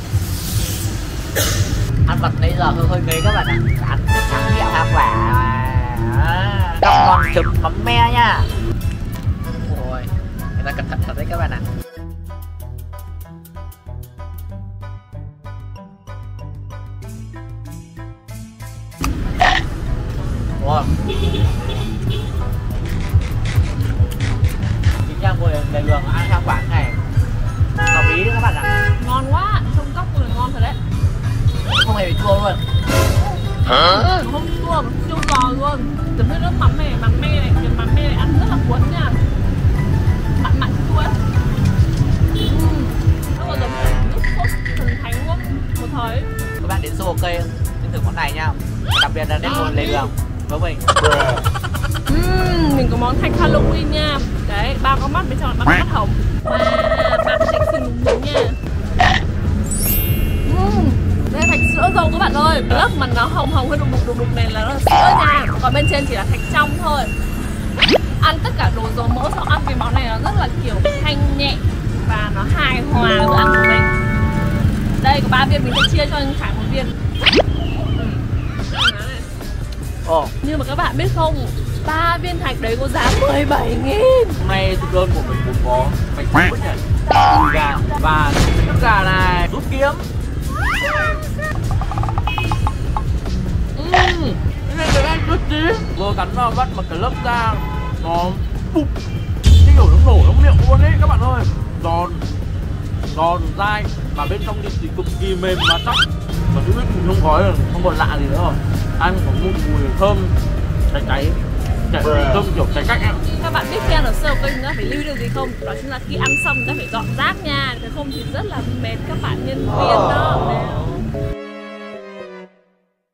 ăn vật nãy giờ hơi hơi ngấy các bạn ạ ăn trắng miệng hoa quả à, đọc ngon chấm mắm me nha ôi người ta cẩn thận thật đấy các bạn ạ Wow. Chính ra ngồi lề đường ăn hoa quả này. Hợp lý đấy các bạn ạ? Ngon quá, trông cốc là ngon thật đấy. Không hề bị chua luôn. Nó không chua, mà siêu giòn luôn. Giống như nước mắm này, mắm me này, cái mắm me này ăn rất là cuốn nha. Mặn mặn chua ấy Uhm. Nó còn giống như nước sốt thần thánh luôn Một thời các bạn đến show ok nên thử món này nha. Đặc biệt là đến ngồi lề đường với mình Uhm, mình có món thạch Halloween nha. Đấy, ba con mắt bên trong là ba con mắt hồng. Và ba cái thạch sừng đúng nha? Uhm, đây là thạch sữa dâu các bạn ơi. Cái lớp mà nó hồng hồng hơi đục đục đục đục này là nó là sữa nha. Còn bên trên chỉ là thạch trong thôi. Ăn tất cả đồ dầu mỡ sau ăn cái món này nó rất là kiểu thanh nhẹ và nó hài hòa bữa ăn của mình. Đây có ba viên mình sẽ chia cho anh Khải một viên. Ồ, nhưng mà các bạn biết không ba viên thạch đấy có giá 17 nghìn hôm nay đơn của mình cũng có bánh tráng bất nhật, đùi gà và nước gà này rút kiếm. Ừm, cái này cái rất chí. Vừa cắn vào bắt mà cái lớp da nó bụp, như kiểu nó nổ trong miệng luôn ấy các bạn ơi. Giòn, giòn dai mà bên trong thì, thì cực kỳ mềm và chắc. Và cái huyết mùi hương khói là không còn lạ gì nữa rồi. Ăn có một mùi thơm cháy cháy, cháy thơm kiểu cháy cách ấy. các bạn biết khi ăn ở sơ kênh nó phải lưu điều gì không? Đó chính là khi ăn xong ta phải dọn rác nha. Nếu không thì rất là mệt các bạn nhân viên đó.